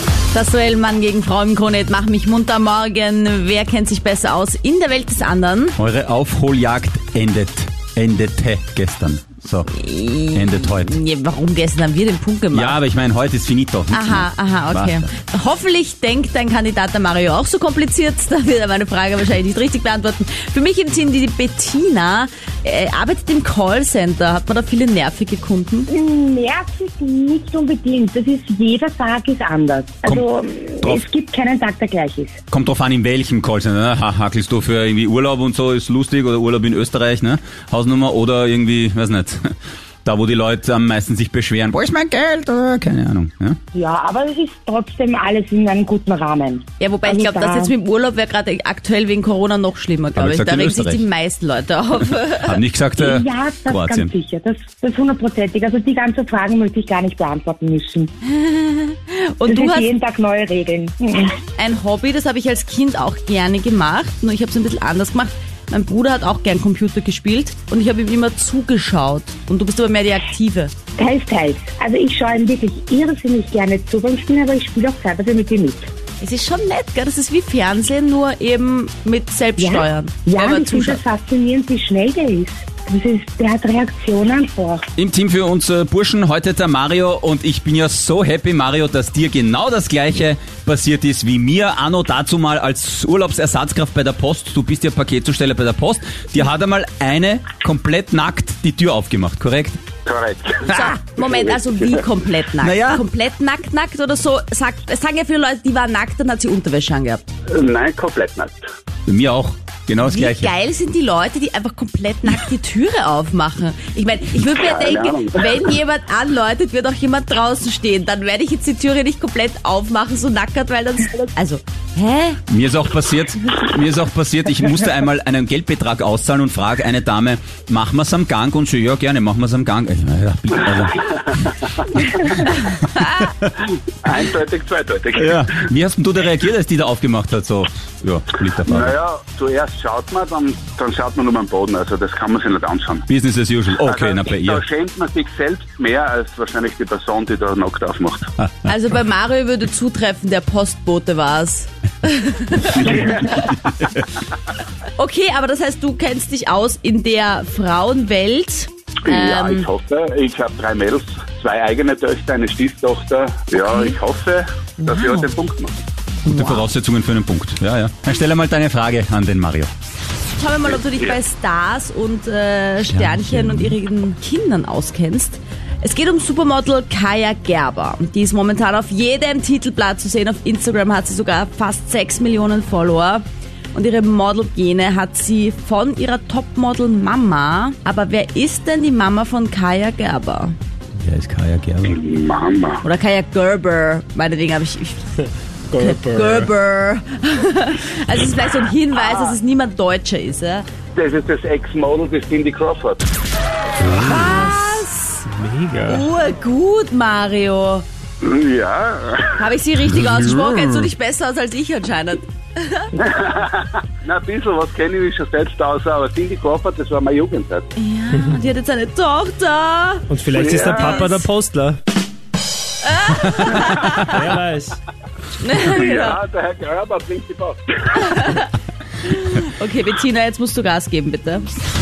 Das Duell Mann gegen Frau im Kronet macht mich munter morgen. Wer kennt sich besser aus in der Welt des anderen? Eure Aufholjagd endet. Endete gestern. So. Endet heute. Ja, Warum gestern haben wir den Punkt gemacht? Ja, aber ich meine, heute ist finito. Nichts Aha, mehr. aha, okay. Basta. Hoffentlich denkt dein Kandidat der Mario auch so kompliziert, da wird er meine Frage wahrscheinlich nicht richtig beantworten. Für mich im Sinn, die Bettina äh, arbeitet im Callcenter. Hat man da viele nervige Kunden? Nervig nicht unbedingt. Das ist, jeder Tag ist anders. Also Kommt drauf. es gibt keinen Tag, der gleich ist. Kommt drauf an, in welchem Callcenter. Ne? Ha, hakelst du für irgendwie Urlaub und so, ist lustig, oder Urlaub in Österreich, ne? Hausnummer, oder irgendwie, weiß nicht, da wo die Leute am meisten sich beschweren. Wo ist mein Geld? Äh, Keine Ahnung. Ja? Ja, aber es ist trotzdem alles in einem guten Rahmen. Ja, wobei ich Also glaube, das da- jetzt mit dem Urlaub wäre gerade aktuell wegen Corona noch schlimmer, Aber glaube ich. gesagt, Da in regen sich die Österreich. meisten Leute auf. Hab nicht gesagt, äh, ja, das Kroatien. ganz sicher. Das, das hundertprozentig. Also die ganze Frage möchte ich gar nicht beantworten müssen. Und das du ist hast jeden Tag neue Regeln. ein Hobby, das habe ich als Kind auch gerne gemacht, nur ich habe es ein bisschen anders gemacht. Mein Bruder hat auch gern Computer gespielt und ich habe ihm immer zugeschaut. Und du bist aber mehr die Aktive. Teils, teils. Also ich schaue ihm wirklich irrsinnig gerne zu beim Spielen, aber ich spiele auch teilweise mit ihm mit. Es ist schon nett, gell? Das ist wie Fernsehen, nur eben mit Selbststeuern. Ja, wenn ja man ich finde das zuschaut. faszinierend, wie schnell der ist. Das ist der hat Reaktionen vor. Im Team für uns äh, Burschen heute der Mario und ich bin ja so happy, Mario, dass dir genau das gleiche passiert ist wie mir. Anno dazu mal als Urlaubsersatzkraft bei der Post. Du bist ja Paketzusteller bei der Post. Dir hat einmal eine komplett nackt die Tür aufgemacht, korrekt? Korrekt. Ah, So, Moment, also wie komplett nackt? Naja. Komplett nackt, nackt oder so? Sagt, es sagen ja viele Leute, die war nackt, dann hat sie Unterwäsche angehabt. Nein, komplett nackt. Bei mir auch. Genau das Wie gleiche. geil sind die Leute, die einfach komplett nackt die Türe aufmachen? Ich meine, ich würde mir Keine denken, Ahnung. wenn jemand anläutet, wird auch jemand draußen stehen. Dann werde ich jetzt die Türe nicht komplett aufmachen, so nackert, weil dann... Also, hä? Mir ist auch passiert, mir ist auch passiert, ich musste einmal einen Geldbetrag auszahlen und frage eine Dame, machen wir's am Gang? Und sie, ja gerne, machen wir's am Gang. Ich meine, ja, bitte, Also, Eindeutig, zweideutig. ja. Wie hast denn du da reagiert, als die da aufgemacht hat? So, ja, blitter Frage. Naja, zuerst schaut man, dann, dann schaut man um den Boden. Also das kann man sich nicht anschauen. Business as usual. Okay, also, na bei ihr. Da schämt man sich selbst mehr als wahrscheinlich die Person, die da nackt aufmacht. Ah. Also bei Mario würde zutreffen, der Postbote war's. okay, aber das heißt, du kennst dich aus in der Frauenwelt. ja, Ähm. ich hoffe, ich habe drei Mädels, zwei eigene Töchter, eine Stieftochter. Ja, ich hoffe, dass wir den Punkt machen. Gute Voraussetzungen für einen Punkt. Ja, ja. Dann stell einmal deine Frage an den Mario. Schauen wir mal, ob du dich bei Stars und äh, Sternchen und ihren Kindern auskennst. Es geht um Supermodel Kaya Gerber. Die ist momentan auf jedem Titelblatt zu sehen. Auf Instagram hat sie sogar fast 6 Millionen Follower. Und ihre Modelgene hat sie von ihrer Topmodel-Mama. Aber wer ist denn die Mama von Kaya Gerber? Ja, ist Kaya Gerber. Mama. Oder Kaya Gerber. Meinetwegen habe ich... ich Gerber. Gerber. also es ist vielleicht so ein Hinweis, dass es niemand Deutscher ist. Ja? Das ist das Ex-Model, das Cindy Crawford. Was? Mega. Urgut, Mario. Ja, Habe ich sie richtig ausgesprochen? Kennst du dich besser aus als ich anscheinend? na ein bisschen was kenne ich mich schon selbst aus, aber Cindy Crawford, das war meine Jugendzeit. Ja, und die hat jetzt eine Tochter. Und vielleicht ist der Yes. Papa der Postler. Wer weiß. Ja, der Herr Gerber bringt die Post. Okay, Bettina, jetzt musst du Gas geben, bitte.